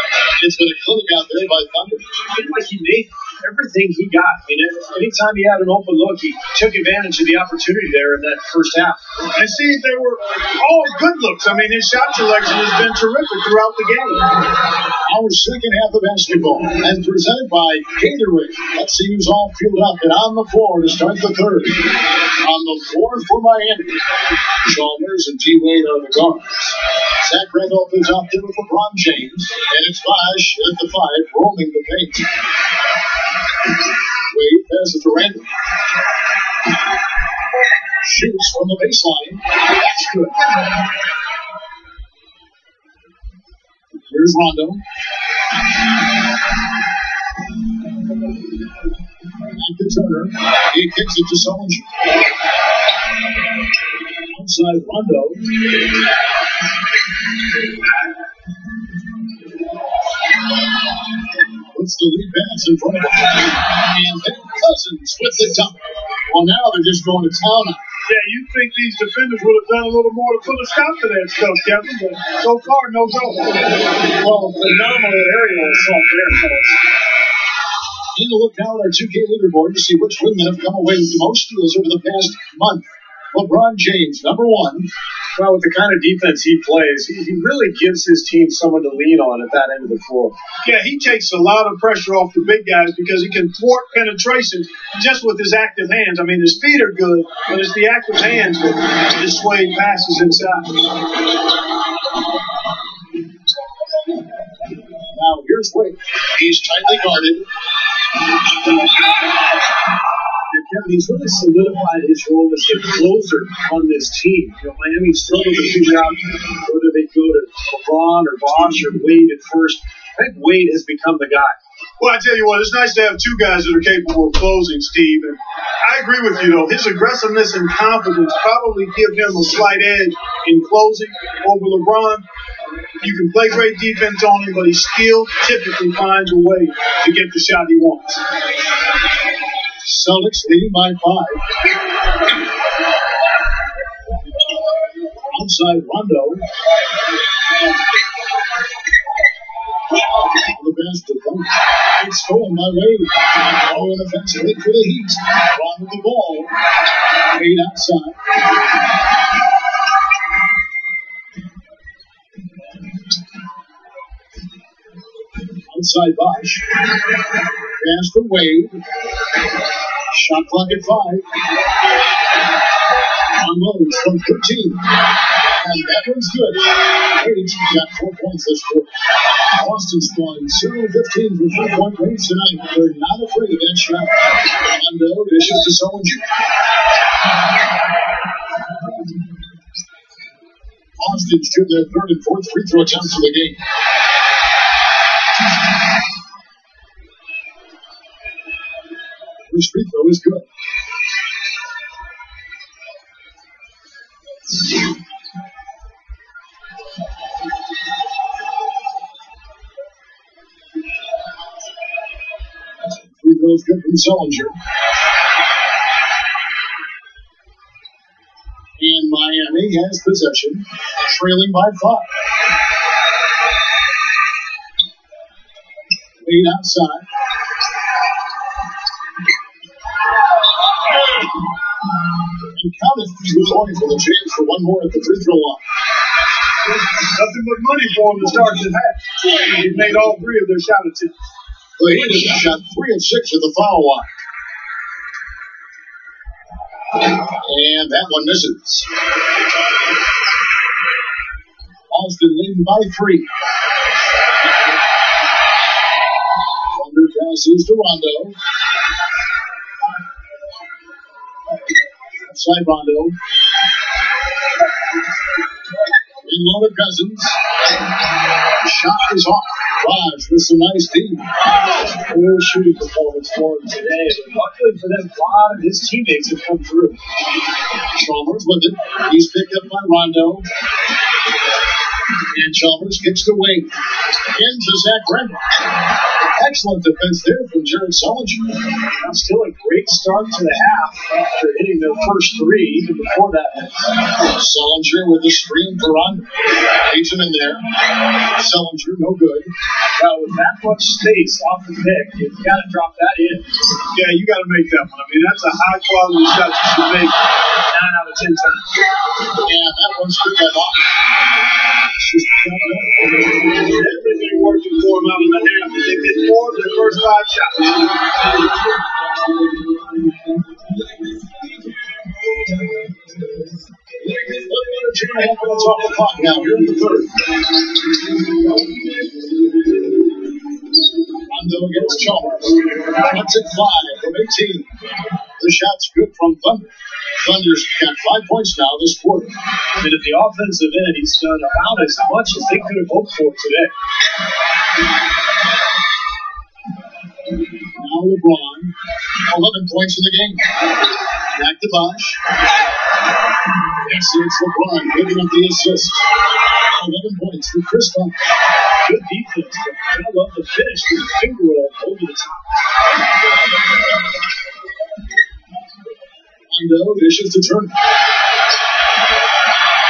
It's been a clinic out there by Thunder. It like he made everything he got. I mean, anytime he had an open look, he took advantage of the opportunity there in that first half. And see, they were all good looks. I mean, his shot selection has been terrific throughout the game. Our second half of basketball, and presented by Gatorade. Let's see who's all filled up and on the floor to start the third. On the floor for Miami, Chalmers and D. Wade are the guards. Zach Randolph is out there with LeBron James, and it's Bosh at the five, roaming the paint. Wade passes to Randall. Shoots from the baseline. That's good. Here's Rondo. Back to Turner. He kicks it to Sullinger. Outside Rondo. Puts the lead pass in front of him. And then Cousins with the dunk. Well, now they're just going to town on. Think these defenders would have done a little more to put a stop to that stuff, Kevin, but so far, no go. Well, phenomenal aerial assault there, fellas. In the look now at our 2K leaderboard to see which women have come away with the most steals over the past month. LeBron James, number one. Well, with the kind of defense he plays, he, he really gives his team someone to lean on at that end of the floor. Yeah, he takes a lot of pressure off the big guys because he can thwart penetration just with his active hands. I mean, his feet are good, but it's the active hands that dissuade passes inside. Now here's Wade. He's tightly guarded. He's really solidified his role as the closer on this team. You know, Miami struggled to figure out whether they go to LeBron or Bosh or Wade at first. I think Wade has become the guy. Well, I tell you what, it's nice to have two guys that are capable of closing, Steve. And I agree with you, though. His aggressiveness and confidence probably give him a slight edge in closing over LeBron. You can play great defense on him, but he still typically finds a way to get the shot he wants. Celtics leading by five. Outside Rondo. The Dunk. It's stolen by Wade. Oh, an offensive hit for the Heat. Ron with the ball. Wade outside. Outside Bosh. Pass to Wade. Shot clock at five. Unloads from 13. And that one's good. Wade's got four points this quarter. Boston's going 0 15 from three point range tonight. They're not afraid of that shot. Rondo dishes to Sullinger. Boston's to their third and fourth free throw attempts of the game. First free throw is good. Free throw is good from Sullinger. And Miami has possession, trailing by five. Wade outside. And counted two points with a chance for one more at the free throw line. Nothing but money for him to start the half. He made all three of their shot attempts. Well, he just shot three and six at the foul line. And that one misses. Boston leading by three. Thunder passes to Rondo. Outside Rondo. Low to Cousins. The shot is off. Raj with some nice team. Poor shooting performance for him today. But luckily for them, a lot of his teammates have come through. Chalmers with it. He's picked up by Rondo. And Chalmers kicks to Wade. Into Zach Randall. Excellent defense there from Jared Sullinger. Now still a great start to the half after hitting their first three, even before that. Sullinger with the screen for Rondo. Beats him in there. Sullinger, no good. Now, with that much space off the pick, you've got to drop that in. Yeah, you got to make that one. I mean, that's a high quality shot you should make Nine out of ten times. Yeah, that one's good Bobby. Everything working for them out in the half. They did four of their first five shots. Two and a half minutes off the clock now. Here in the third. Rondo against Chalmers. At five from 18. The shot's good from Thunder. Thunder's got five points now this quarter. And at the offensive end, he's done about as much as they could have hoped for today. Now LeBron, 11 points in the game. Back to Bosh. Yes, it's LeBron picking up the assist. 11 points for Chris Bosh. Good defense, but I love the finish with the finger roll over the top. Rondo dishes to Turner.